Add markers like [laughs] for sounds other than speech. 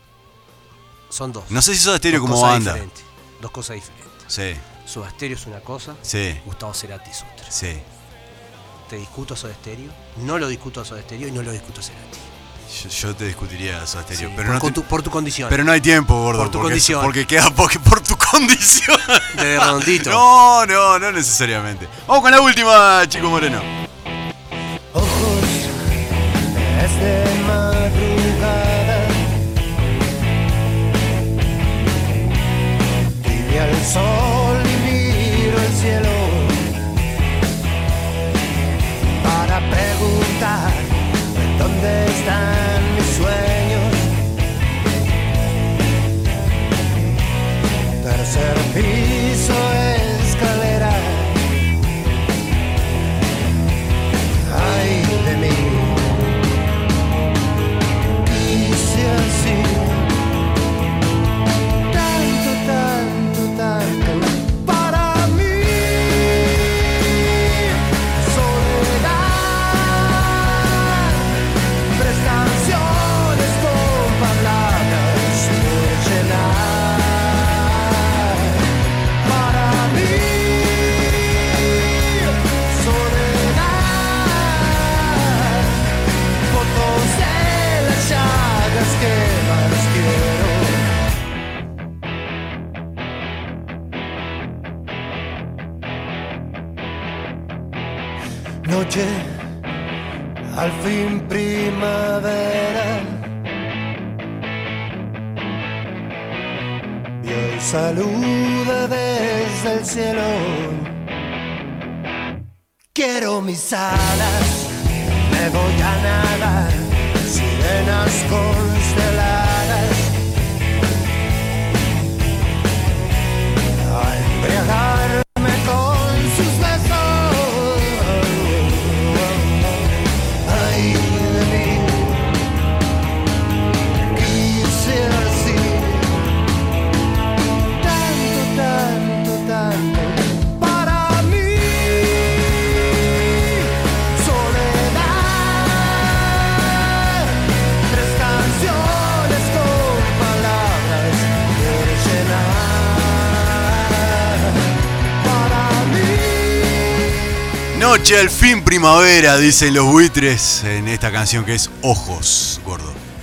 Son dos. No sé si Soda Dos Stereo como cosas banda. diferentes. Dos cosas diferentes. Sí, Soda Stereo es una cosa, sí, Gustavo Cerati es otra. sí. Te discuto a Soda Stereo, no lo discuto a Soda Stereo y no lo discuto a Cerati. Yo, yo te discutiría Soda Stereo. Sí, pero, por, no con te- tu, por tu condición. pero no hay tiempo, gordo. Por tu porque, condición. Porque queda porque por tu [laughs] condición. De redondito. No, no, no necesariamente. Vamos con la última, Chico Moreno. Ojos, es de madrugada. Tibia el sol y miro el cielo para preguntar dónde están mis sueños. Tercer piso, escalera. ay de mí. Quise así, tanto, tanto, tanto para mí. Soledad, tres canciones con palabras por llenar. Para mí, soledad, fotos de las llagas que más quiero. Noche, al fin primavera. Y hoy saluda desde el cielo. Quiero mis alas, me voy a nadar, sirenas consteladas. A embriagarme con sus besos. Ay, de mí, quise así, tanto, tanto, tanto para mí. Soledad, tres canciones con palabras por llenar para mí. Noche al fin primavera, dicen los buitres en esta canción que es Ojos, gordo.